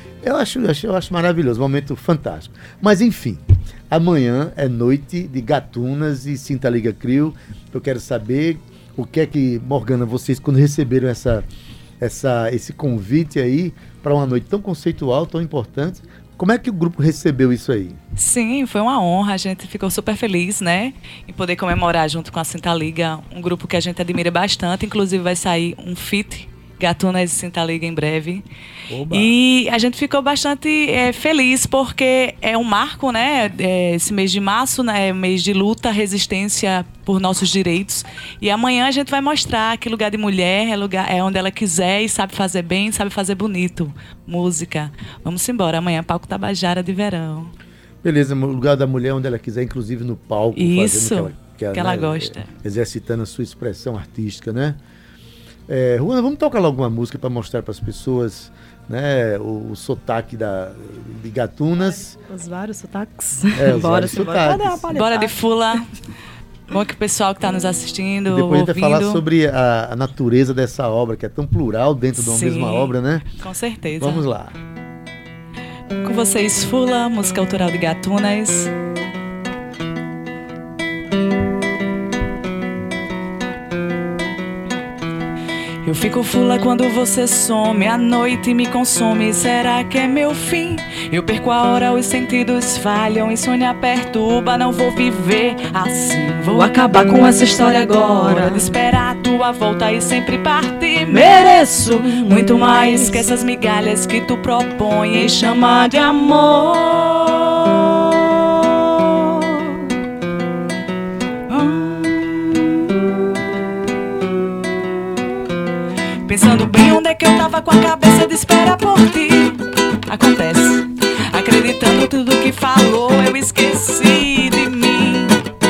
Eu acho, eu acho maravilhoso, um momento fantástico. Mas enfim, amanhã é noite de Gatunas e Cinta Liga Crio. Eu quero saber o que é que, Morgana, vocês, quando receberam essa, essa, esse convite aí para uma noite tão conceitual, tão importante, como é que o grupo recebeu isso aí? Sim, foi uma honra. A gente ficou super feliz, né? Em poder comemorar junto com a Cinta Liga, um grupo que a gente admira bastante. Inclusive, vai sair um fit Gatunas e Cinta Liga em breve. Oba. E a gente ficou bastante é, feliz porque é um marco, né? É, esse mês de março, né? Mês de luta, resistência por nossos direitos. E amanhã a gente vai mostrar que lugar de mulher é lugar é onde ela quiser e sabe fazer bem, sabe fazer bonito. Música. Vamos embora. Amanhã palco Tabajara de verão. Beleza, o lugar da mulher onde ela quiser, inclusive no palco, Isso, fazendo que ela, que ela, que ela né, gosta. Exercitando a sua expressão artística, né? É, Juana, vamos tocar logo uma música para mostrar para as pessoas né, o, o, sotaque da, de Gatunas. Os vários sotaques. É, os bora, vários sotaques. Bora, bora de fula. Bom que o pessoal que está nos assistindo. E depois ouvindo... gente vai falar sobre a, a, natureza dessa obra, que é tão plural dentro de uma Sim, mesma obra, né? Com certeza. Vamos lá. Com vocês, Fula, música autoral de Gatunas. Eu fico fula quando você some, a noite me consome. Será que é meu fim? Eu perco a hora, os sentidos falham, insônia perturba, não vou viver assim. Vou acabar com essa história agora. De esperar a tua volta e sempre partir. Mereço muito mais que essas migalhas que tu propõe e chama de amor. Pensando bem onde é que eu tava com a cabeça de espera por ti. Acontece, acreditando tudo que falou, eu esqueci de mim.